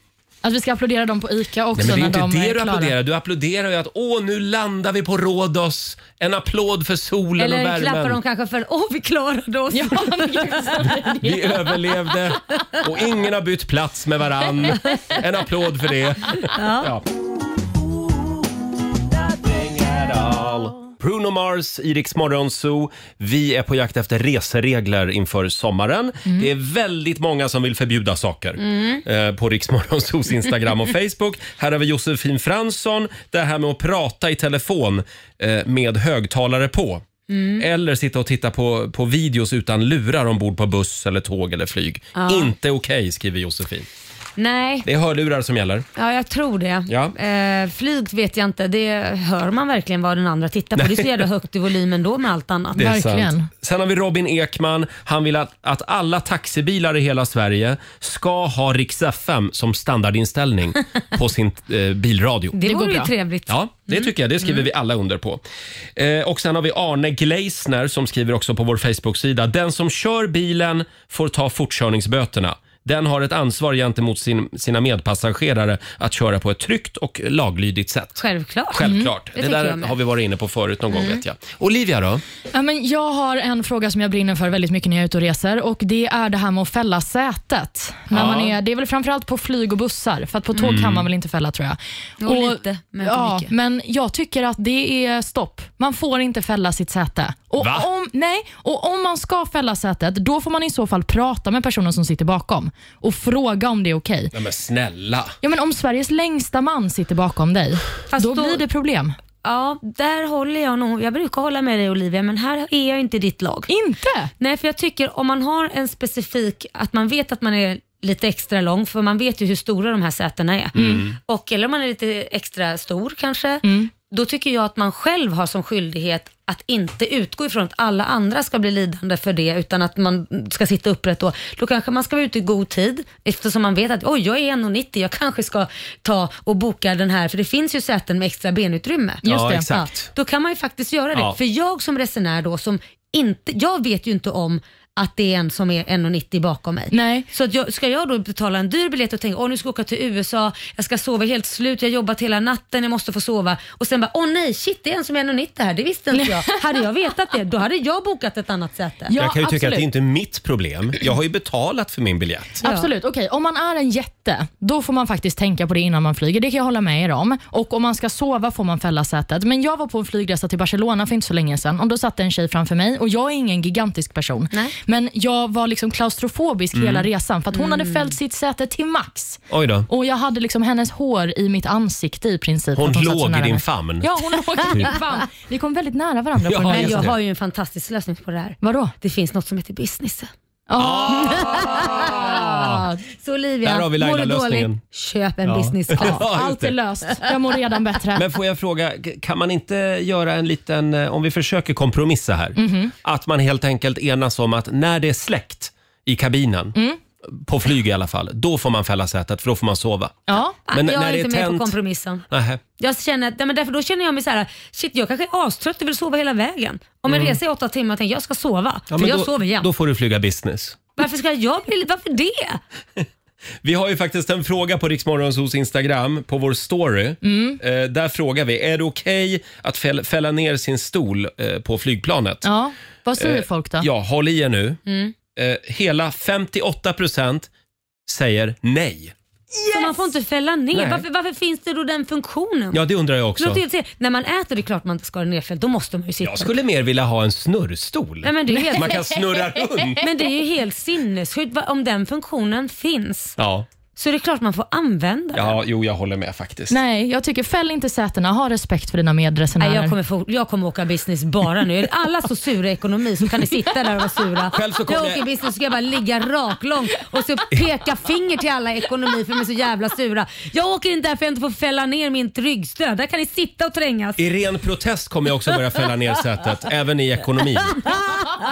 Att vi ska applådera dem på ICA Nej, men också det är när inte de det är du klara. applåderar. Du applåderar ju att åh, nu landar vi på Rhodos. En applåd för solen och Eller värmen. klappar de kanske för åh vi klarade oss. Ja, Vi överlevde och ingen har bytt plats med varann. En applåd för det. Ja. Bruno Mars, Iriks morgonzoo. Vi är på jakt efter reseregler inför sommaren. Det är väldigt många som vill förbjuda saker Mm. eh, på Riks Morgonzoos Instagram och Facebook. Här har vi Josefin Fransson. Det här med att prata i telefon eh, med högtalare på. Mm. Eller sitta och titta på, på videos utan lurar ombord på buss, eller tåg eller flyg. Ja. Inte okej, skriver Josefin. Nej, Det är hörlurar som gäller. ja, jag tror det. Ja. Eh, flyg vet jag inte, det hör man verkligen vad den andra tittar på. Nej. Det är så jävla högt i volymen då med allt annat. Det är sant. Sen har vi Robin Ekman. Han vill att, att alla taxibilar i hela Sverige ska ha Rix FM som standardinställning på sin eh, bilradio. Det Det vore går ju bra. trevligt. Ja, Mm. det tycker jag. Det skriver vi alla under på. Eh, och sen har vi Arne Gleisner som skriver också på vår Facebook-sida. Den som kör bilen får ta fortkörningsböterna. Den har ett ansvar gentemot sin, sina medpassagerare att köra på ett tryggt och laglydigt sätt. Självklart. Självklart. Mm, det Det, tycker jag där med. har vi varit inne på förut någon gång Mm. vet jag. Olivia då? Ja, men jag har en fråga som jag brinner för väldigt mycket när jag är ute och reser och det är det här med att fälla sätet. När Ja. man är, det är väl framförallt på flyg och bussar, för att på tåg Mm. kan man väl inte fälla tror jag. Jo, lite, men inte ja, mycket. men jag tycker att det är stopp. Man får inte fälla sitt säte. Och Va? om, nej, och om man ska fälla sätet, då får man i så fall prata med personen som sitter bakom och fråga om det är okej. Nej men snälla. Ja, men om Sveriges längsta man sitter bakom dig, då, blir det problem. ja, där håller jag nog. Jag brukar hålla med dig Olivia, men här är jag inte i ditt lag. Inte? Nej, för jag tycker om man har en specifik, att man vet att man är lite extra lång, för man vet ju hur stora de här sätena är. Mm. Och, eller om man är lite extra stor kanske, Mm. då tycker jag att man själv har som skyldighet att inte utgå ifrån att alla andra ska bli lidande för det, utan att man ska sitta upprätt då. Då kanske man ska vara ute i god tid, eftersom man vet att oj, jag är 1,90, jag kanske ska ta och boka den här, för det finns ju säten med extra benutrymme. Just Ja, det. exakt. då kan man ju faktiskt göra det. Ja. För jag som resenär då, som inte, jag vet ju inte om att det är en som är 1,90 bakom mig. Nej. Så att jag, ska jag då betala en dyr biljett och tänka, åh nu ska jag åka till USA, jag ska sova helt slut, jag har jobbat hela natten, jag måste få sova. Och sen bara, åh nej, shit det är en som är 1,90 här, det visste inte jag. Hade jag vetat det, då hade jag bokat ett annat säte. jag kan ju tycka att det är inte är mitt problem. Jag har ju betalat för min biljett. Absolut. Okej, om man är en jätte, då får man faktiskt tänka på det innan man flyger. Det kan jag hålla med er om. Och om man ska sova får man fälla sätet. Men jag var på en flygresa till Barcelona för inte så länge sedan och då satt en tjej framför mig och jag är ingen gigantisk person. Men jag var liksom klaustrofobisk Mm. hela resan för att hon hade fällt sitt säte till max. Oj då. Och jag hade liksom hennes hår i mitt ansikte i princip. Hon för att satt så låg i nära din mig. famn. Ja, hon låg i min Typ. famn. Vi kom väldigt nära varandra Ja, på den här just Men jag det. har ju en fantastisk lösning på det här. Vadå? Det finns något som heter business. Ah. Så Olivia, Där har vi mår du Laila-lösningen. dåligt, Köp en Ja. business Ja, class. just Allt är det. löst. Jag mår redan bättre. Men får jag fråga, kan man inte göra en liten, eh, om vi försöker kompromissa här, Mhm. att man helt enkelt enas om att när det är släckt i kabinen, Mm. på flyg i alla fall, då får man fälla sätet för då får man sova. Ja. Men jag när är det är inte med tänt- på kompromissen. Nähä. Jag känner, nej, men därför, då känner jag mig så här: shit jag kanske är astrött och vill sova hela vägen. Om en Mm. resa är åtta timmar och tänker jag ska sova, Ja, för men jag då, sover jämt. Då får du flyga business. Varför ska jag bli, varför det? Vi har ju faktiskt en fråga på Riksmorgonsos Instagram, på vår story. Mm. Eh, där frågar vi, är det okej att fäll, fälla ner sin stol eh, på flygplanet? Ja, vad säger Eh, folk då? Ja, håll i er nu. Mm. Eh, hela 58 procent säger nej. Så man får inte fälla ner. Nej. Varför, varför finns det då den funktionen? Ja, det undrar jag Det också. låter ju helt se- När man äter det är klart man inte ska ha den nerfälld, då måste man ju sitta. Jag skulle mer vilja ha en snurrstol. Nej, men det är helt... Man kan snurra runt. Men det är ju helt sinnessjukt. Va- Om den funktionen finns Ja, så är det klart man får använda den. ja, jo, jag håller med faktiskt. Nej, jag tycker fäll inte sätena. Ha respekt för dina medresenärer. Nej, jag, kommer få, jag kommer åka business bara nu. Är alla så sura i ekonomi så kan ni sitta där och vara sura. Själv så kommer jag jag- åker business så ska jag bara ligga raklång och så peka finger till alla i ekonomi för de är så jävla sura. Jag åker inte där för jag inte får fälla ner min ryggstöd. Där kan ni sitta och trängas. I ren protest kommer jag också börja fälla ner sätet, även i ekonomin.